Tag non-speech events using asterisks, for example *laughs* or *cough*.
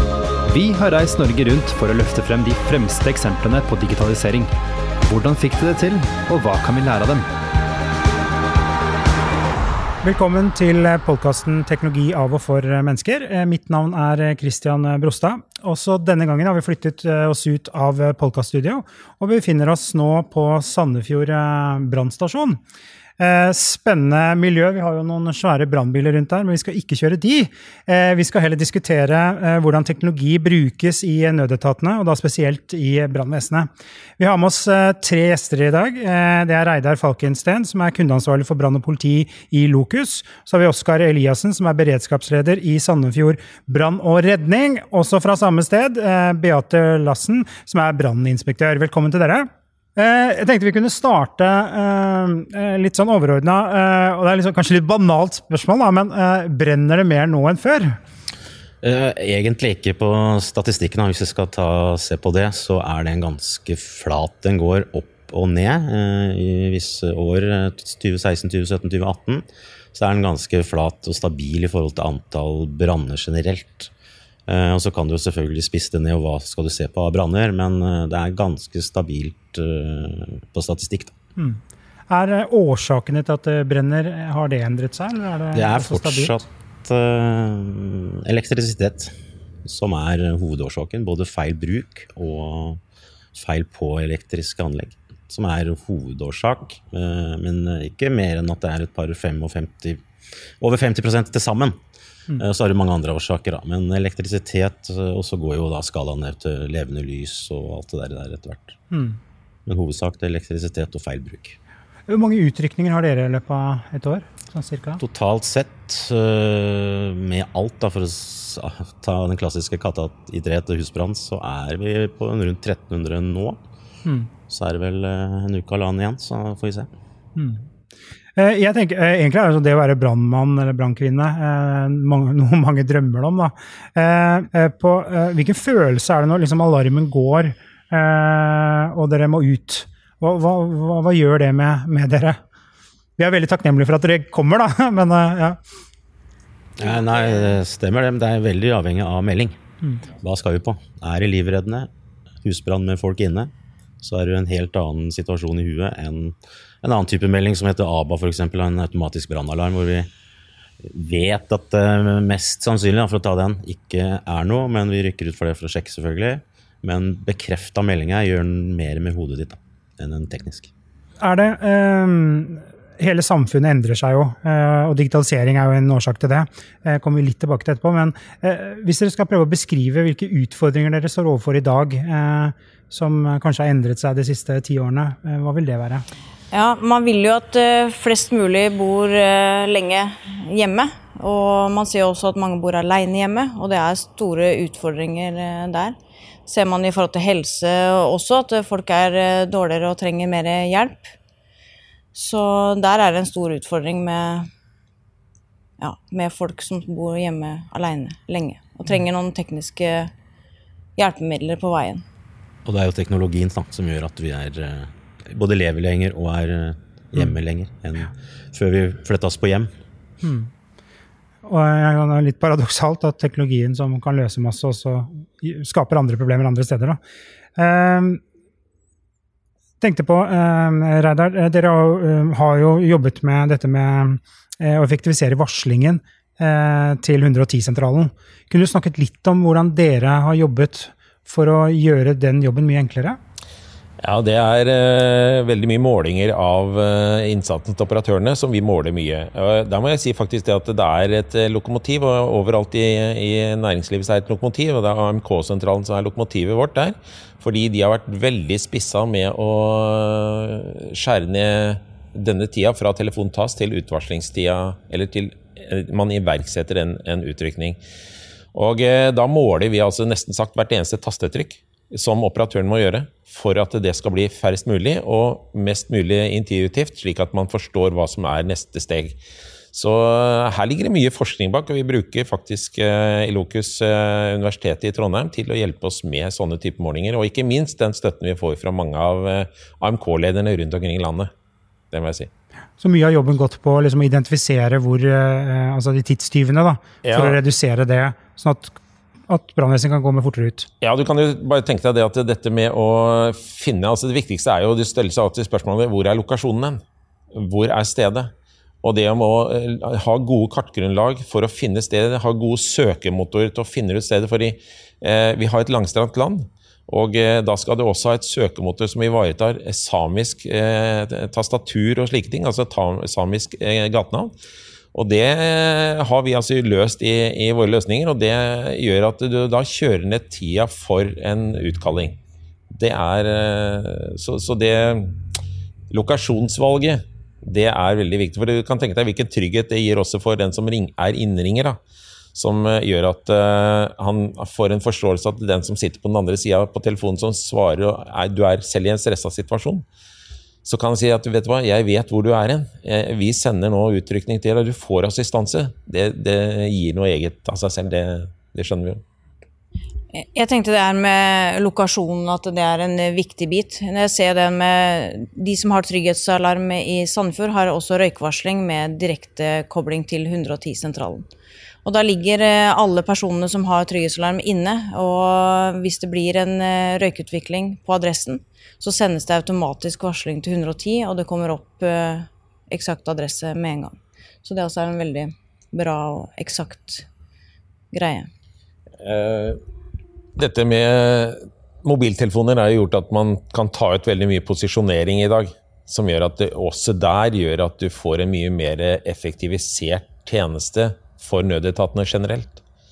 Vi har reist Norge rundt for å løfte frem de fremste eksemplene på digitalisering. Hvordan fikk de det til, og hva kan vi lære av dem? Velkommen til podkasten 'Teknologi av og for mennesker'. Mitt navn er Christian Brostad. Også denne gangen har vi flyttet eh, oss ut av podkaststudio og befinner oss nå på Sandefjord eh, brannstasjon. Eh, Spennende miljø. Vi har jo noen svære brannbiler rundt der, men vi skal ikke kjøre de. Eh, Vi skal heller diskutere eh, hvordan teknologi brukes i nødetatene, og da spesielt i brannvesenet. Vi har med oss tre gjester i dag. Det er Reidar Falkensten, som er kundeansvarlig for brann og politi i Lokus. Så har vi Oskar Eliassen, som er beredskapsleder i Sandefjord brann og redning. Også fra samme sted, Beate Lassen, som er branninspektør. Velkommen til dere. Eh, Jeg tenkte vi kunne starte eh, eh, litt sånn overordna. og Det er liksom, kanskje litt banalt spørsmål, men brenner det mer nå enn før? Egentlig ikke på statistikken, hvis vi skal ta, se på det, så er den ganske flat. Den går opp og ned. I visse år, eh, 2016, 2017, 2018, så er den ganske flat og stabil i forhold til antall branner generelt. Og så kan du selvfølgelig spisse det ned, og hva skal du se på av branner, men det er ganske stabilt eh, på statistikk. da. Er eh, årsakene til at det brenner, har det endret seg? Eller er det, Det er fortsatt uh, elektrisitet som er hovedårsaken. Både feil bruk og feil på elektriske anlegg. Som er hovedårsak, men ikke mer enn at det er et par 55 Over 50 til sammen. Eh, Så er det mange andre årsaker, da. Men elektrisitet, og så går jo da skalaen ned til levende lys og alt det der etter hvert. Mm. Men hovedsak er elektrisitet og feil bruk. Hvor mange utrykninger har dere i løpet av et år? Sånn cirka? Totalt sett, øh, med alt, da, for å ta den klassiske katteidrett og husbrann, så er vi på rundt 1300 nå. Mm. Så er det vel øh, en uke eller annen igjen, så får vi se. Mm. Jeg tenker, eh, Egentlig er det det å være brannmann eller brannkvinne eh, *laughs* noe mange drømmer om. da. På, hvilken følelse er det når liksom alarmen går og dere må ut? Hva, hva, hva, hva gjør det med, med dere? Vi er veldig takknemlige for at dere kommer, da. *laughs* Men eh, ja. Ja, nei, det stemmer det, men det er veldig avhengig av melding. Hva skal vi på? Er det livreddende? Husbrann med folk inne? Så er det en helt annen situasjon i huet enn en annen type melding som heter ABA, f.eks. En automatisk brannalarm, hvor vi vet at det mest sannsynlig, for å ta den, ikke er noe, men vi rykker ut for det for å sjekke, selvfølgelig. Men bekrefta meldinger gjør den mer med hodet ditt da, enn en teknisk. Er det Um Hele samfunnet endrer seg jo, eh, og digitalisering er jo en årsak til det. Eh, kommer vi litt tilbake til etterpå. Men eh, hvis dere skal prøve å beskrive hvilke utfordringer dere står overfor i dag, eh, som kanskje har endret seg de siste ti årene, hva vil det være? Ja, Man vil jo at flest mulig bor lenge hjemme. Og man ser også at mange bor alene hjemme, og det er store utfordringer eh, der. Ser man i forhold til helse også, at folk er eh, dårligere og trenger mer hjelp. Så der er det en stor utfordring med, ja, med folk som bor hjemme alene lenge. Og trenger noen tekniske hjelpemidler på veien. Og det er jo teknologien da, som gjør at vi er eh, både lever lenger og er hjemme lenger enn før vi flytta oss på hjem. Og det er litt paradoksalt at teknologien som kan løse masse, også skaper andre problemer andre steder. Da. Eh, tenkte på, eh, Reidar, eh, dere har, eh, har jo jobbet med dette med eh, å effektivisere varslingen eh, til 110-sentralen. Kunne du snakket litt om hvordan dere har jobbet for å gjøre den jobben mye enklere? Ja, det er eh, veldig mye målinger av eh, innsatsen til operatørene som vi måler mye. Og Da må jeg si faktisk det at det er et eh, lokomotiv, og overalt i, i næringslivet er et lokomotiv, og det er AMK-sentralen som er lokomotivet vårt der. Fordi de har vært veldig spissa med å skjære ned denne tida fra telefon tas til utvarslingstida, eller til eh, man iverksetter en, en utrykning. Og eh, da måler vi altså nesten sagt hvert eneste tastetrykk som operatøren må gjøre for at det skal bli færrest mulig og mest mulig intuitivt, slik at man forstår hva som er neste steg. Så eh, her ligger det mye forskning bak, og vi bruker faktisk eh, Ilokus eh, universitetet i Trondheim til å hjelpe oss med sånne type målinger, og ikke minst den støtten vi får fra mange av eh, AMK-lederne rundt omkring i landet. Det må jeg si. Så mye har jobben gått på liksom, å identifisere hvor, eh, altså de tidstyvene, da, Ja. for å redusere det, sånn at, at brannvesenet kan gå med fortere ut. Ja, du kan jo bare tenke deg det at dette med å finne altså Det viktigste er jo det stille seg alltid spørsmålet hvor er lokasjonen hen? Hvor er stedet? Og det om å eh, ha gode kartgrunnlag for å finne stedet, ha gode søkemotorer til å finne ut stedet. fordi eh, vi har et langstrakt land, og eh, da skal du også ha et søkemotor som ivaretar eh, samisk eh, tastatur og slike ting, altså ta, samisk eh, gatenavn. Og det har vi altså løst i, i våre løsninger, og det gjør at du da kjører ned tida for en utkalling. Det er eh, Så, så det Lokasjonsvalget, det er veldig viktig. For du kan tenke deg hvilken trygghet det gir også for den som ring, er innringer. da som eh, gjør at uh, han får en forståelse at den som sitter på den andre sida på telefonen som svarer og er, du er selv i en stressa situasjon, så kan han si at vet du hva, jeg vet hvor du er hen. Vi sender nå utrykning til deg, du får assistanse. Det, det gir noe eget av seg selv, det, det skjønner vi jo. Jeg tenkte det er med lokasjonen, at det er en viktig bit. Når jeg ser det med De som har trygghetsalarm i Sandefjord, har også røykvarsling med direktekobling til 110-sentralen. Og da ligger eh, alle personene som har trygghetsalarm inne, og hvis det blir en eh, røykutvikling på adressen, så sendes det automatisk varsling til 110, og det kommer opp eh, eksakt adresse med en gang. Så det også er en veldig bra og eksakt greie. Dette med mobiltelefoner har gjort at man kan ta ut veldig mye posisjonering i dag. Som gjør at det også der gjør at du får en mye mer effektivisert tjeneste for nødetatene generelt.